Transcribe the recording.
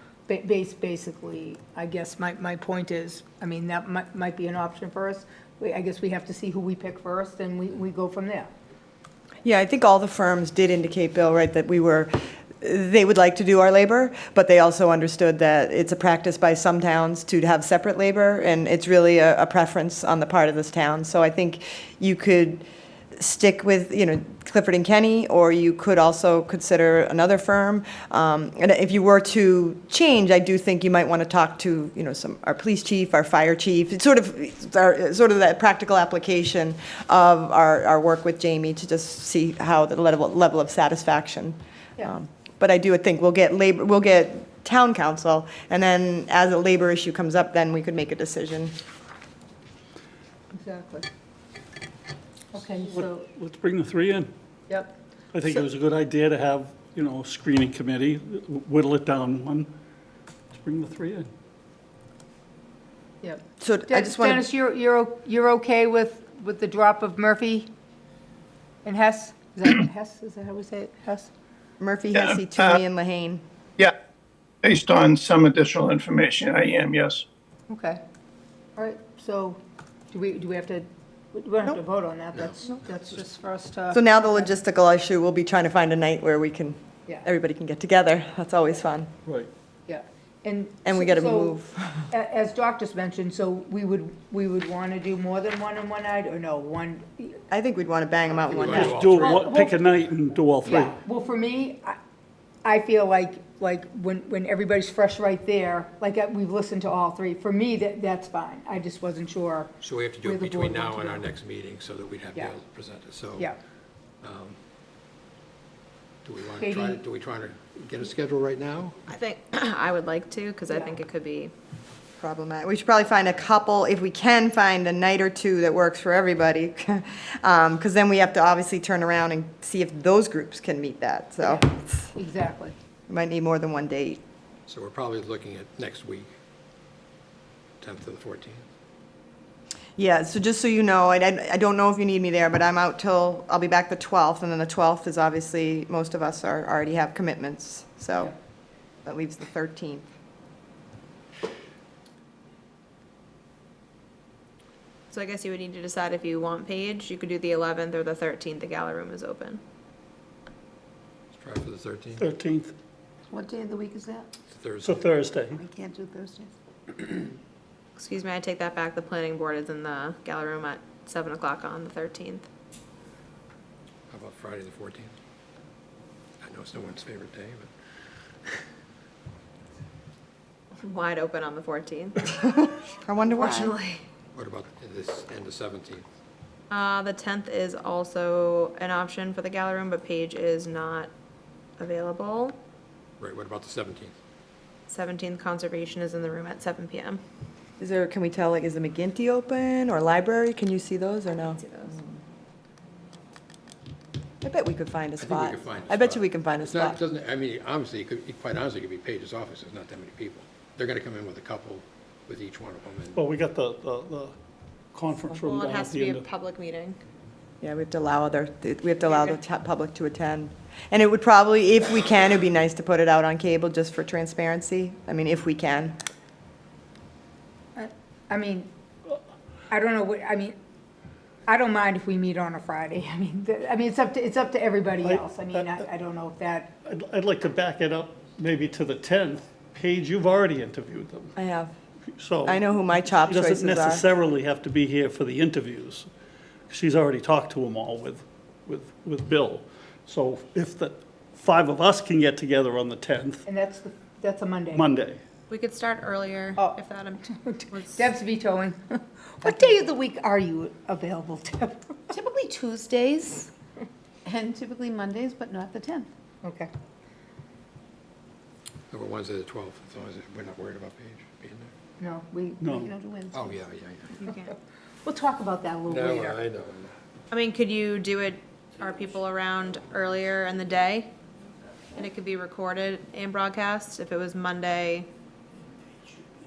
Ba- Base, basically, I guess my, my point is, I mean, that might, might be an option for us. We, I guess we have to see who we pick first, and we, we go from there. Yeah, I think all the firms did indicate, Bill, right, that we were, they would like to do our labor, but they also understood that it's a practice by some towns to have separate labor, and it's really a, a preference on the part of this town. So I think you could stick with, you know, Clifford and Kenny, or you could also consider another firm. Um, And if you were to change, I do think you might want to talk to, you know, some, our police chief, our fire chief, it's sort of, it's our- sort of that practical application of our, our work with Jamie to just see how the level, level of satisfaction. Yeah. Um, But I do think we'll get labor, we'll get town council, and then as a labor issue comes up, then we could make a decision. Exactly. Okay, so, Let- Let's bring the three in. yep. I think it was a good idea to have, you know, a screening committee, whittle it down one. Let's bring the three in. Yep. So I just want to. Dennis, you're, you're, o- you're okay with, with the drop of Murphy and Hess? Is that Hess, is that how we say it, Hess? Murphy, Yeah, Hesse, uh, Tui, and Lehane. Yeah, based on some additional information, I am, yes. Okay. All right, so do we, do we have to, we don't have to vote on that, that's, that's just for us So to, now the logistical issue, we'll be trying to find a night where we can, Yeah. everybody can get together. That's always fun. Right. yeah. And. And we gotta so- move. a- As Doc just mentioned, so we would, we would want to do more than one in one night, or no, one, I think we'd want to bang them out in one night. Just do, three. one- pick a night and do all three. Yeah, well, for me, I, I feel like, like, when, when everybody's fresh right there, like, uh, we've listened to all three, for me, that, that's fine, I just wasn't sure. So we have to do where it the board between now wants and to our go. next meeting so that we'd have Yeah. Dale present it. So Yeah, do we want to try, Katie? do we try to get a schedule right now? I think, I would like to, because I think it could be, Problematic. We should probably find a couple, if we can find a night or two that works for everybody. Um, cause then we have to obviously turn around and see if those groups can meet that. So exactly. we might need more than one date. So we're probably looking at next week, 10th to the 14th. Yeah, so just so you know, I, I I don't know if you need me there, but I'm out till, I'll be back the 12th, and then the 12th is obviously, most of us are, already have commitments, so that leaves the 13th. so I guess you would need to decide if you want Paige, you could do the 11th or the 13th, the gala room is open. Let's try for the 13th, 13th, What day of the week is that? It's it's a Thursday. Thursday. I can't do Thursdays. Excuse me, I take that back, the planning board is in the gala room at 7 o'clock on the 13th. How about Friday, the 14th? I know it's no one's favorite day, but Wide open on the 14th, I wonder why. fortunately. what about this, and the 17th? Uh, the 10th is also an option for the gala room, but Paige is not available. Right, what about the 17th? 17th conservation is in the room at 7 PM. Is there, can we tell, like, is the McGinty open, or library, can you see those, or no? See those. I bet we could find a I think we spot. could find a I bet spot. you we can find a It's not, spot. doesn't, I mean, honestly, it could, quite honestly, it could be Paige's office, there's not that many people. They're going to come in with a couple, with each one of them, and Well, we got the, the, the conference room Well, it down has at to the be end a of. public meeting. Yeah, we have to allow other, we have to allow the ta- public to attend. And it would probably, if we can, it'd be nice to put it out on cable, just for transparency. I mean, if we can. I mean, I don't know, what I mean, I don't mind if we meet on a Friday, I mean, th- I mean, it's up to, it's up to everybody I- else, I mean, I, I don't know if that, I'd, I'd like to back it up maybe to the 10th. Paige, you've already interviewed them, I have, so. I know who my top She choices doesn't are. necessarily have to be here for the interviews. She's already talked to them all with, with, with Bill. So if the five of us can get together on the 10th, and that's, the that's a Monday. Monday, We could start earlier Oh. if that was. Deb's vetoing. What day of the week are you available, Deb? Typically Tuesdays and typically Mondays, but not the 10th. Okay. Number Wednesday, the 12th, as long as we're not worried about Paige being there. No, we, You no. don't do Wednesdays. Oh, yeah, yeah, yeah. You can't. we'll talk about that a little No, later. I know. I mean, could you do it, are people around earlier in the day? And it could be recorded and broadcast if it was Monday.